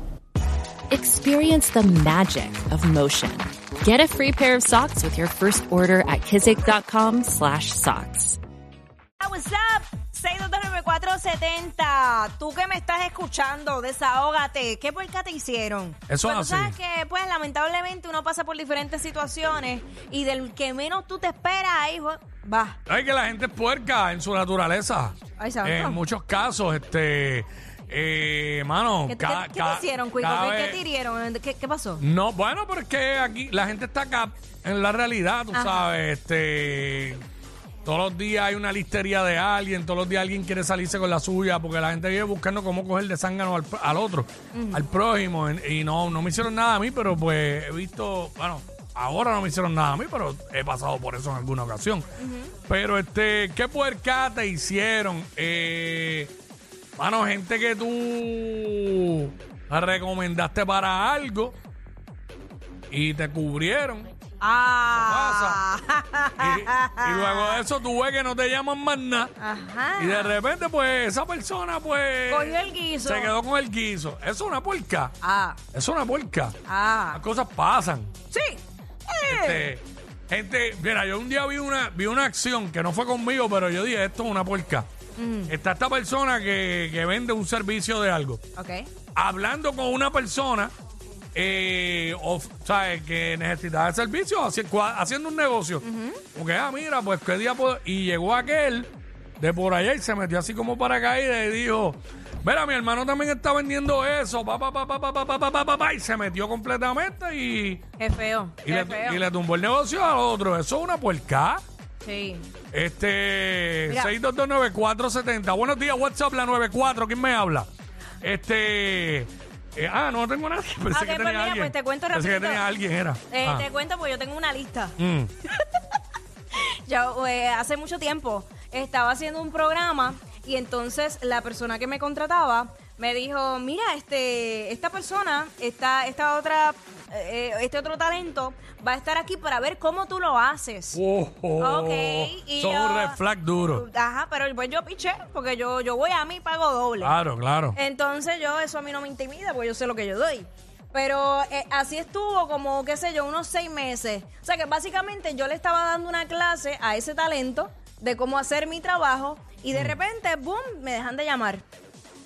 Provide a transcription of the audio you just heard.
Experience the magic of motion. Get a free pair of socks with your first order at kizik.com/socks. What's up? 6229470. Tú que me estás escuchando, desahógate. ¿Qué porca te hicieron? Eso Pero tú es sabes así. que, pues, lamentablemente uno pasa por diferentes situaciones y del que menos tú te esperas, ahí jo- va. Ay, que la gente es puerca en su naturaleza. Ay, santo. En muchos casos, este. Eh, mano. ¿Qué, ca- qué- qué te ca- hicieron, Cuico? cada ¿Qué, qué vez- te hirieron? ¿Qué, qué pasó? No, bueno, porque aquí la gente está acá en la realidad, tú Ajá. sabes, este. Todos los días hay una listería de alguien, todos los días alguien quiere salirse con la suya, porque la gente vive buscando cómo coger de zángano al, al otro, al prójimo, en- y no, no me hicieron nada a mí, pero pues he visto, bueno, ahora no me hicieron nada a mí, pero he pasado por eso en alguna ocasión. Pero este, ¿qué puerca te hicieron? Eh, mano, gente que tú recomendaste para algo y te cubrieron. Ah. Y, y luego de eso tú ves que no te llaman más nada. Ajá. Y de repente, pues, esa persona, pues. Cogió el guiso. Se quedó con el guiso. Eso es una puerca. Ah, Eso es una puerca. Las ah. cosas pasan. Sí. Eh. Este, gente, mira, yo un día vi una, vi una acción que no fue conmigo, pero yo dije, esto es una puerca. Está esta persona que, que vende un servicio de algo. Ok. Hablando con una persona, eh, o, ¿sabes? Que necesitaba el servicio, haci- cua- haciendo un negocio. Porque, ah, mira, pues qué día puedo? Y llegó aquel de por allá y se metió así como para caída y dijo, mira, mi hermano también está vendiendo eso, pa, pa, pa, pa, pa, pa, pa, pa, pa, pa, pa", y se metió completamente y... Qué feo. Y Qué le, feo. y le tumbó el negocio al otro. Eso es una puerca. Sí. Este, Mira. 6229470. Buenos días, WhatsApp, la 94. ¿Quién me habla? Este. eh, ah, no tengo nadie. Pensé Ah, que ok, pues tenía mira, alguien. pues te cuento Pensé que rapidito. tenía alguien, era. Eh, Ah. Te cuento porque yo tengo una lista. Mm. Yo eh, hace mucho tiempo estaba haciendo un programa y entonces la persona que me contrataba me dijo, mira, este, esta persona, esta, esta otra, eh, este otro talento va a estar aquí para ver cómo tú lo haces. Oh, oh. Ok, y Son yo- un red flag duro. Ajá, pero pues yo piché, porque yo, yo voy a mí y pago doble. Claro, claro. Eh. Entonces yo, eso a mí no me intimida, porque yo sé lo que yo doy. Pero eh, así estuvo como, qué sé yo, unos seis meses. O sea que básicamente yo le estaba dando una clase a ese talento de cómo hacer mi trabajo y Mm. de repente, boom, me dejan de llamar.